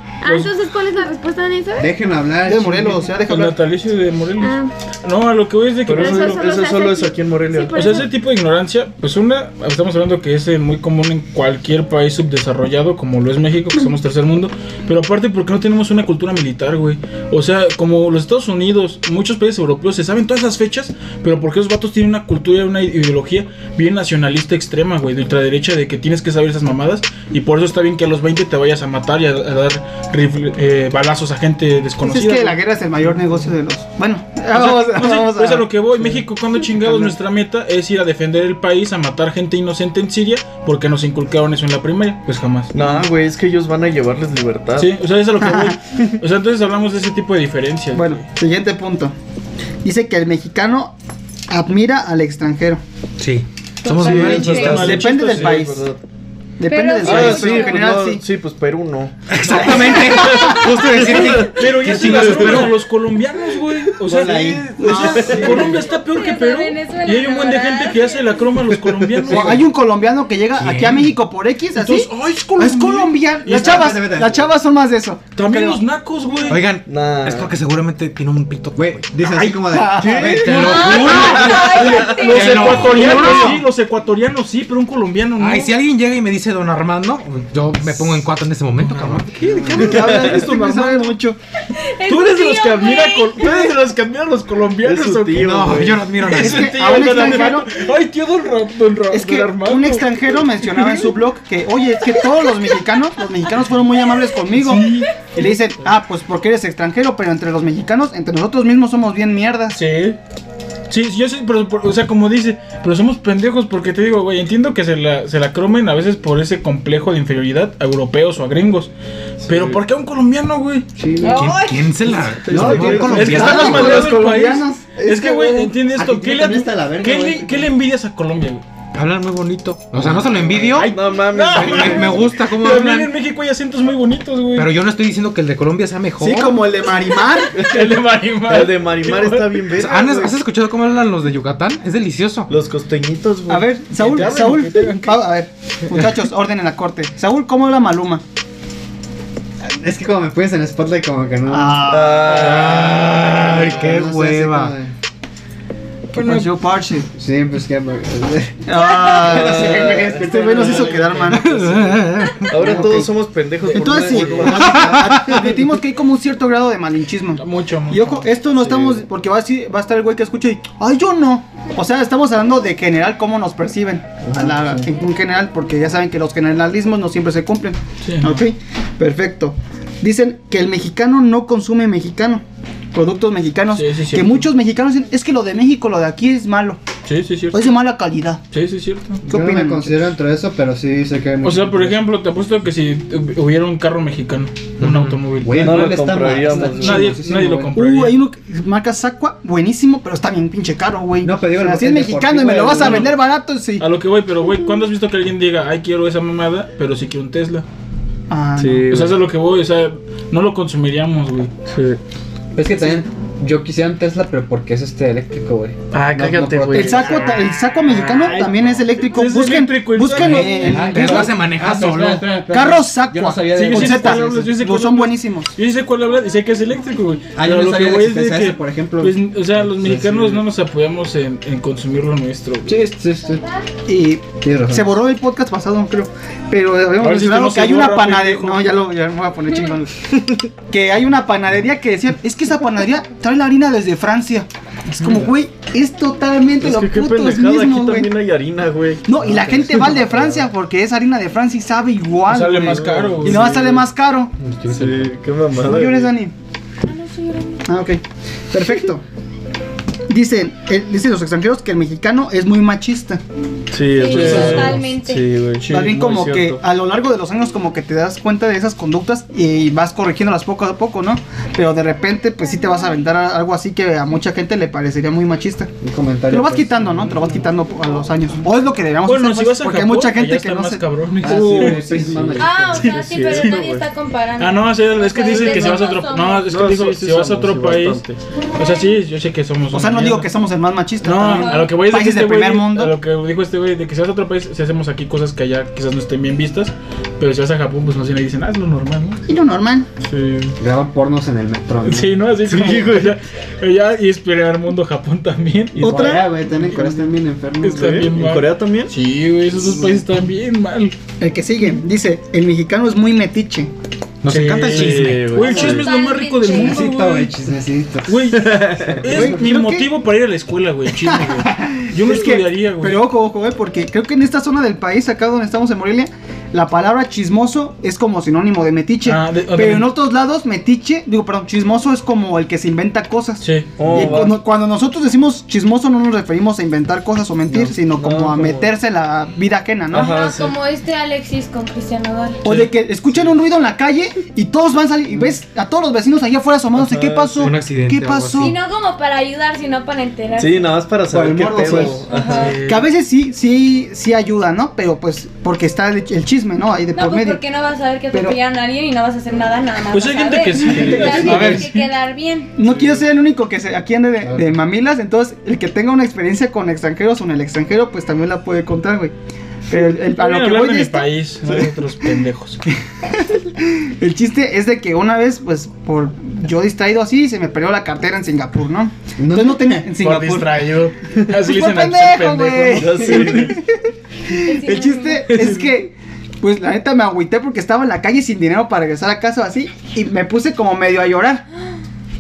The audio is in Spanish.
Ah, entonces, ¿cuál es la respuesta en eso? Dejen hablar. Es de Morelos, ya deja El hablar. natalicio de Morelos. Ah, No, a lo que voy es de que. Pero Pero eso, eso solo eso se hace solo es aquí. aquí en Morelia. Sí, por O sea, eso. ese tipo de ignorancia, pues una, estamos hablando que es eh, muy común en cualquier país subdesarrollado, como lo es México, que somos tercer mundo, pero aparte porque no tenemos una cultura militar, güey. O sea, como los Estados Unidos, muchos países europeos se saben todas esas fechas, pero porque esos vatos tienen una cultura, una ideología bien nacionalista extrema, güey, de ultraderecha, de que tienes que saber esas mamadas, y por eso está bien que a los 20 te vayas a matar y a, a dar rifle- eh, balazos a gente Pues desconocida. es que güey. la guerra es el mayor negocio de los. Bueno, O sea, Ah, vamos, no sé, vamos es Pues, a a. lo que voy. México, cuando chingados nuestra meta es ir a defender el país, a matar gente inocente en Siria, porque nos inculcaron eso en la primaria. Pues jamás. No, güey, es que ellos van a llevarles libertad. Sí, o sea, es a lo que voy. O sea, entonces hablamos de ese tipo de diferencias. Bueno, güey. siguiente punto. Dice que el mexicano admira al extranjero. Sí. Somos Sí, bien eso está- machistas. sí, Depende del es país. verdad. Depende Pero del sí, país, Ah, sí, sí, pero en pues general no, sí. sí, pues Perú no. Exactamente. Justo decir Pero ya se chingas, las pero- a los colombianos, güey. O sea, Hola, ahí. o sea, Ah, Colombia está peor que Esa Perú. Venezuela, Y hay un buen de gente que hace la croma a los colombianos. que. o hay un colombiano que llega aquí a México por X, así. Ah, Entonces, ay, es es colombiano. Las chavas, Vete, vete. las chavas son más de eso. También Creo. los nacos, güey. Oigan, Nah. es porque seguramente tiene un pito. Güey, dice así como de. Te Vete. lo juro. Los Te lo ecuatorianos juro. sí, los ecuatorianos sí, pero un colombiano no. Ay, si alguien llega y me dice don Armando, yo me pongo en cuatro en ese momento, cabrón. ¿De qué hablan? Este güey sabe mucho. Tú eres de los que admira, col- tú eres de los que admira a los colombianos. Es su ¿o qué? tío, No, güey. yo no admiro a Es nadie. que- Ese tío, a un don extranjero- Armando. Ay, tío don, Ra- don, Ra- Es que don Armando. un extranjero mencionaba en su blog que, oye, es que todos los mexicanos, los mexicanos fueron muy amables conmigo. Y le dicen, ah, pues porque eres extranjero, pero entre los mexicanos, entre nosotros mismos somos bien mierdas. Sí. Sí, sí, yo sí, pero, pero, o sea, como dice, pero somos pendejos porque te digo, güey, entiendo que se la, se la cromen a veces por ese complejo de inferioridad a europeos o a gringos. Pero ¿por qué a un colombiano, güey? ¿Quién, quién se la.? No, ¿Por qué es que colombiano? Es que están Claro, los güey, los madreados del país. colombianos. Es Es que, que, güey, güey, ¿entiendes esto? Argentina ¿Qué le, también está la verga, qué güey. le- qué le envidias a Colombia, güey? Hablan muy bonito. O sea, no se lo envidio. No mames. No, güey. me, me gusta cómo También en hablan. México hay acentos muy bonitos, güey. Pero yo no estoy diciendo que el de Colombia sea mejor. Sí, como el de Marimar. El de Marimar. El de Marimar está bien O verde. sea, ¿han- ¿Has escuchado cómo hablan los de Yucatán? Es delicioso. Los costeñitos, güey. A ver, Saúl, Que te hablen, Saúl. que te hagan A ver, muchachos, orden en la corte. Saúl, ¿cómo habla Maluma? Es que como me pones en spotlight, como que no. Ah, Ah, Ay, qué no sé, así hueva. como de- ¿Qué pasó, Parche? Sí, pues que. Ah, este güey nos hizo quedar mal. Ahora Ok. todos somos pendejos. por Entonces una sí, Ah, hueva. admitimos que hay como un cierto grado de malinchismo. Mucho, mucho. Y ojo, esto no estamos, porque va a, si- va a estar el güey que escucha y, ay, yo no. O sea, estamos hablando de general cómo nos perciben, a la- en, en general, porque ya saben que los generalismos no siempre se cumplen. Sí, no. Ok, perfecto. Dicen que el mexicano no consume mexicano, productos mexicanos, Sí, sí, que cierto. muchos mexicanos dicen, es que lo de México, lo de aquí es malo, Sí, sí, es o cierto. es de mala calidad. Sí, sí, es cierto. ¿Qué Yo no me opinan? considero entre eso, pero sí sé que hay O mucho- sea, por ejemplo, te apuesto que si hub- hubiera un carro mexicano, un Ujú. automóvil, Güey, No lo está mal, compraríamos, está güey. nadie, chingosísimo, nadie lo güey. compraría. Uh, hay uno que marca Sacua, buenísimo, pero está bien pinche caro, güey. No, pero digo, O sea, el- si es el mexicano y me lo deportivo, vas a el- vender barato, sí. A lo que voy, pero güey, ¿cuándo has visto que alguien diga, ay, quiero esa mamada, pero sí quiero un Tesla? Ah, no. Sí, o sea, güey. eso es a lo que voy, o sea, no lo consumiríamos, güey. Es que también yo quisiera un Tesla, pero porque es este eléctrico, güey. Ah, No, cállate, no, güey. El saco, ta- el saco mexicano Ay, también es eléctrico. es busquen, eléctrico el busquen saco. el- Ah, Tesla carros- se maneja Ah, pero solo. espera, espera, espera. Carros Yo no Sacua. sabía de Sí, yo Con sí sé Z. cuál hablas, yo sé No, cuál son hablas. buenísimos. Yo sí sé cuál hablar y sé que es eléctrico, güey. Ah, Pero yo no lo que sabía voy de es de SpaceX, que, por ejemplo. pues, o sea, los Sí, mexicanos sí. no nos apoyamos en, en consumir lo nuestro, güey. Sí, sí, sí. Y Tienes razón. se borró el podcast pasado, creo. Pero habíamos A ver si mencionado esto no que se hay una borra, panadería. pendejo. No, ya lo ya me voy a poner chingón. que hay una panadería que decían: Es que esa panadería trae la harina desde Francia. Es como, güey, es totalmente Es lo que qué putos pendejada. mismo, Aquí güey. también hay Ah, harina, güey. No, y la gente va al de Francia porque es harina de Francia y sabe igual. Sale güey. más caro, Y güey. no sale más caro. Sí, qué mamada. No llores, güey. Dani. Ah, ok. Ah, Perfecto. Dicen, eh, dicen los extranjeros que el mexicano es muy machista. Sí, es Sí, verdad. totalmente. Sí, güey. Más bien muy como cierto. que a lo largo de los años como que te das cuenta de esas conductas y vas corrigiéndolas poco a poco, ¿no? Pero de repente pues sí te vas a aventar a- algo así que a mucha gente le parecería muy machista. Un comentario. Te lo vas pues, quitando, ¿no? Te lo vas quitando a los años. O es lo que deberíamos Bueno, hacer, si pues, vas a porque Japón, hay mucha gente allá que están no más se... cabrones. Ah, sí, güey, Uh, sí, sí. Ah, o sea, sí, Sí, pero sí, nadie güey. está comparando. Ah, no, o sea, es que Pero dicen que si nosotros vas a otro somos. no, es que No, dijo sí, si sí vas a somos, otro sí, país. bastante. O sea, sí, yo sé que somos O sea, una no digo mierda. que somos el más machista. No, también. a lo que voy es de que Países este del güey- primer mundo. A lo que dijo este güey, de que si vas a otro país, si hacemos aquí cosas que allá quizás no estén bien vistas, pero si vas a Japón, pues no sé, y dicen, ah, es lo normal, ¿no? Y lo normal. Sí, Graban pornos en el metro. ¿no? sí ¿no? Así como, allá, allá y esperar mundo Japón también. Y ¿Otra? Corea, güey, también en Corea están bien enfermos. Está güey. bien ¿En mal. Corea también? Sí, güey, esos dos países están bien mal. El que sigue, dice, el mexicano es muy metiche. Nos Sí, encanta el chisme. Güey, el chisme es lo más rico del mundo, Chismecito, güey. güey, chismecito. Güey, Güey, es mi creo que- motivo para ir a la escuela, güey, el chisme, güey. Yo no Es que- estudiaría, güey. Pero ojo, ojo, eh, porque creo que en esta zona del país, acá donde estamos en Morelia, la palabra chismoso es como sinónimo de metiche. Ah, de- pero en otros lados, metiche, digo, perdón, chismoso es como el que se inventa cosas. Sí. Y cuando, cuando nosotros decimos chismoso no nos referimos a inventar cosas o mentir, No, sino como no, a como- meterse en la vida ajena, ¿no? Ajá, No, sí. como este Alexis con Cristiano Dal. O de que escuchan un ruido en la calle y todos van a salir y ves a todos los vecinos allá afuera asomándose. Ajá, ¿Qué pasó? un accidente ¿Qué o algo pasó? Y no como para ayudar, sino para enterar. Sí, nada más para pues. saber el qué morbo, pedo. sí. Ajá. Que a veces sí, sí, sí ayuda, ¿no? Pero pues porque está el el chisme, ¿no? Ahí de No, por pues medio. porque no vas a saber que Pero- atropellaron a alguien y no vas a hacer nada, nada más. Pues hay vas a gente ver. que sí. Entonces, A tienes ver. que quedar bien. No quiero ser el único que se, aquí ande de, Claro. de mamilas, entonces el que tenga una experiencia con extranjeros o en el extranjero, pues también la puede contar, güey. Pero el, el- a lo que voy en de mi esto, país, no de otros pendejos. el chiste es de que una vez, pues, por yo distraído así, se me perdió la cartera en Singapur, ¿no? Entonces no tenía en Por Singapur. Pues distraído. Así Por dicen al ser pendejo, pendejo. güey. ¿no? Sí. El chiste es que, pues la neta me agüité porque estaba en la calle sin dinero para regresar a casa o así y me puse como medio a llorar.